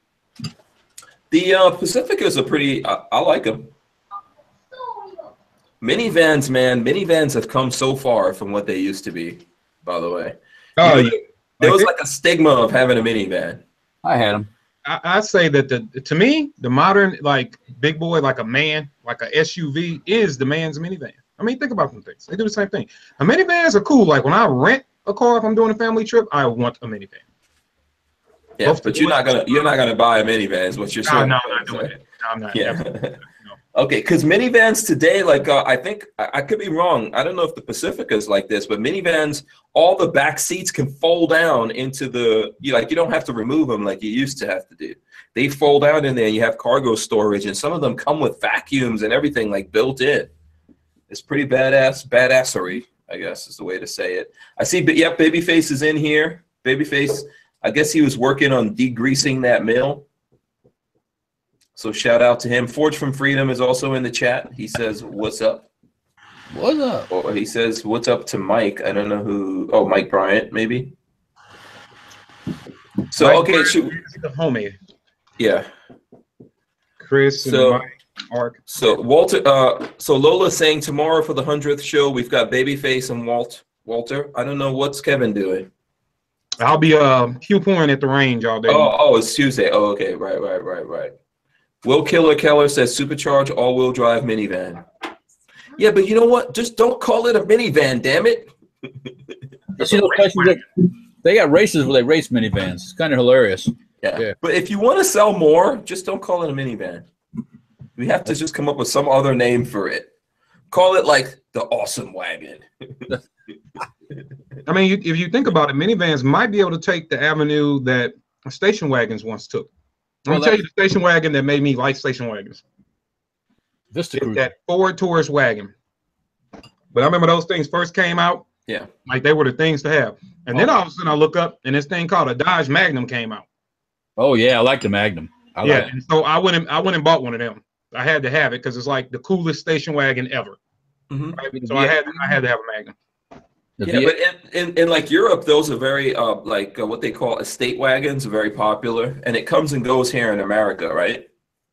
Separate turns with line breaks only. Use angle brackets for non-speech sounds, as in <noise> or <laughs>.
The uh, Pacificas are pretty. I, I like them. Minivans, man, minivans have come so far from what they used to be. By the way,
Oh,
You know,
yeah.
there was
Like,
like a stigma of having a minivan.
I had them.
I, I say that the to me the modern like big boy like a man like a SUV is the man's minivan. I mean, think about some things. They do the same thing. A minivans are cool. Like when I rent a car if I'm doing a family trip, I want a minivan.
Yeah,
Both
but you're not gonna you're not gonna buy a minivan. Is what you're saying?
no, I'm not doing it. No, I'm not.
Yeah. <laughs> okay, because minivans today, like uh, I think I, I could be wrong. I don't know if the Pacifica is like this, but minivans, all the back seats can fold down into the you like you don't have to remove them like you used to have to do. They fold out in there. And You have cargo storage, and some of them come with vacuums and everything like built in. It's pretty badass, badassery, I guess is the way to say it. I see, but yep, Babyface is in here. Babyface, I guess he was working on degreasing that mill. So shout out to him. Forge from Freedom is also in the chat. He says, "What's up?"
What's up?
Or he says, "What's up?" to Mike. I don't know who. Oh, Mike Bryant, maybe. So
Mike
okay,
Bryant
shoot,
is the homie.
yeah.
Chris and
So-
Mike, Mark.
So Walter, uh, so Lola's saying tomorrow for the hundredth show we've got Babyface and Walt. Walter, I don't know what's Kevin doing.
I'll be uh Q point at the range all day.
Oh, oh, it's Tuesday. Oh, okay, right, right, right, right. Will Killer Keller says supercharged all-wheel drive minivan. Yeah, but you know what? Just don't call it a minivan, damn it. <laughs>
You see those places that they got races where they race minivans. It's kind of hilarious.
Yeah.
Yeah.
But if you want to sell more, just don't call it a minivan. We have to just come up with some other name for it. Call it like the awesome wagon. <laughs>
I mean, you, if you think about it, minivans might be able to take the avenue that station wagons once took. I'm
Well,
gonna tell you the station wagon that made me like station wagons.
Vista Cruiser.
that Ford Taurus wagon. But I remember those things first came out.
Yeah.
Like they were the things to have. And then oh. all of a sudden I look up and this thing called a Dodge Magnum came out.
Oh yeah, I like the Magnum. I
yeah.
like.
And so I went and I went and bought one of them. I had to have it because it's like the coolest station wagon ever.
Mhm.
Right? So I had I had to have a Magnum.
Yeah, but in, in, in like Europe, those are very uh, like uh, what they call estate wagons, very popular, and it comes and goes here in America, right?